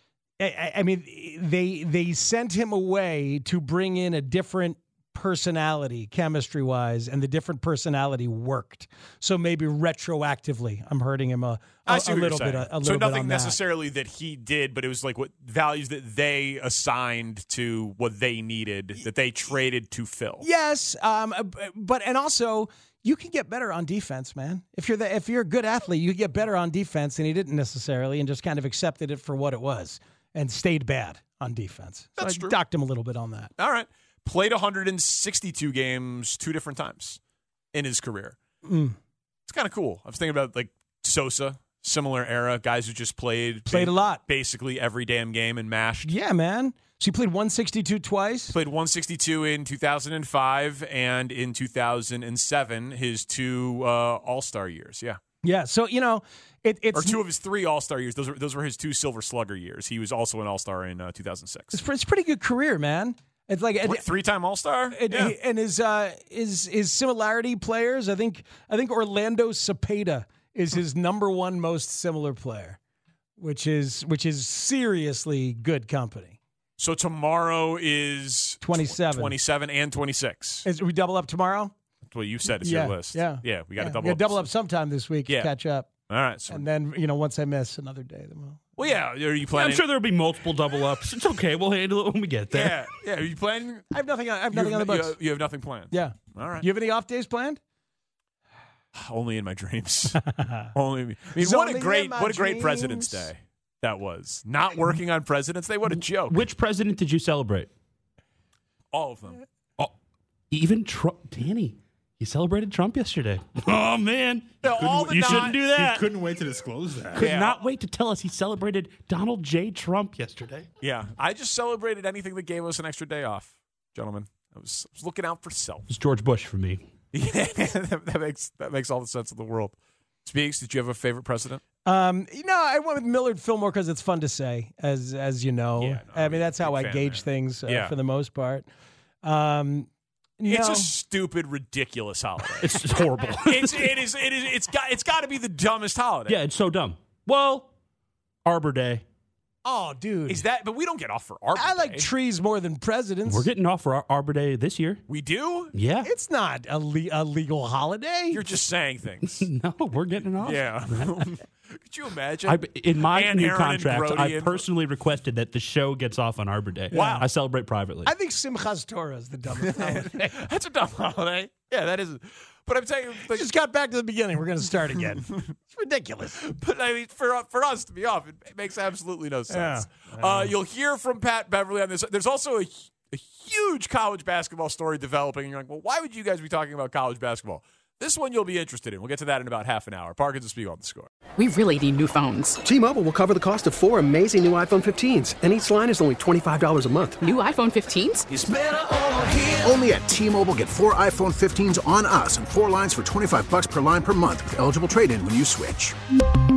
I- I, I mean, they they sent him away to bring in a different personality, chemistry wise, and the different personality worked. So maybe retroactively, I'm hurting him a a- I see a what little you're bit. saying. A, a little so bit nothing on that. necessarily that. he did, but it was like what values that they assigned to what they needed that they traded to fill. Yes, um, uh, b- but and also you can get better on defense, man. If you're the, if you're a good athlete, you get better on defense, and he didn't necessarily, and just kind of accepted it for what it was, and stayed bad on defense. So That's I true. docked him a little bit on that. All right, played 162 games two different times in his career. Mm. It's kind of cool. I was thinking about like Sosa, similar era guys who just played Played a lot, basically every damn game and mashed. Yeah, man. So he played 162 twice. Played 162 in 2005 and in 2007, his two uh, All Star years. Yeah. Yeah, so you know, it, it's or two of his three All Star years. Those were those were his two Silver Slugger years. He was also an All Star in uh, 2006. it's, pre- it's a pretty good career, man. It's like What, three-time All-Star? and, Yeah. and his uh, his his similarity players. I think I think Orlando Cepeda is his number one most similar player, which is which is seriously good company. So tomorrow is 27. 27 and 26. Is we double up tomorrow? Well, you said it's yeah, your list. Yeah, yeah. We got to yeah. double gotta up. double up sometime this week. Yeah. catch up, All right. So, and then you know once I miss another day, then we'll. well, yeah. Are you planning? I'm sure there'll be multiple double ups. It's okay. We'll handle it when we get Yeah, there. yeah. Are you planning? I have nothing. I have You nothing on the no- you books. have- You have nothing planned. Yeah. All right. You have any off days planned? Only in my dreams. Only. I mean, It's what only a in great, my what a great President's dreams. Day that was. Not working on President's Day. What a joke. Which president did you celebrate? All of them. Even Trump. Danny, you celebrated Trump yesterday. Oh, man. No, Couldn't- all the you non- shouldn't do He that. couldn't wait to disclose that. Could not wait to tell us he celebrated Donald J. Trump yesterday. Yeah. I just celebrated anything that gave us an extra day off, gentlemen. I was, I was looking out for self. It's George Bush for me. Yeah, that, that makes that makes all the sense in the world. Speaks. Did you have a favorite president? Um, you know, I went with Millard Fillmore because it's fun to say, as as you know. I mean, that's how I fan gauge things uh, Yeah. for the most part. Um, no. It's a stupid, ridiculous holiday. It's horrible. it's it is it is it's got it's got to be the dumbest holiday. Yeah, it's so dumb. Well, Arbor Day. oh, dude, Is that? But we don't get off for Arbor. I like trees more than presidents. We're getting off for our Arbor Day this year. We do? Yeah. It's not a, le- a legal holiday. You're just saying things. no, we're getting off. Yeah. Could you imagine? I, in my Ann new Aaron and contract, Brody I and- personally requested that the show gets off on Arbor Day. Wow. I celebrate privately. I think Simchas Torah is the dumbest holiday. that's a dumb holiday. Yeah, that is. But I'm saying, like, just got back to the beginning. We're going to start again. it's ridiculous. but I mean, for for us to be off, it makes absolutely no sense. Yeah. Uh, you'll hear from Pat Beverly on this. There's also a, a huge college basketball story developing. You're like, well, why would you guys be talking about college basketball? This one you'll be interested in. We'll get to that in about half an hour. Parkinson Speak on the score. We really need new phones. T-Mobile will cover the cost of four amazing new iPhone 15s, and each line is only $25 a month. New iPhone 15s? Only at T-Mobile get four iPhone 15s on us and four lines for 25 bucks per line per month with eligible trade-in when you switch.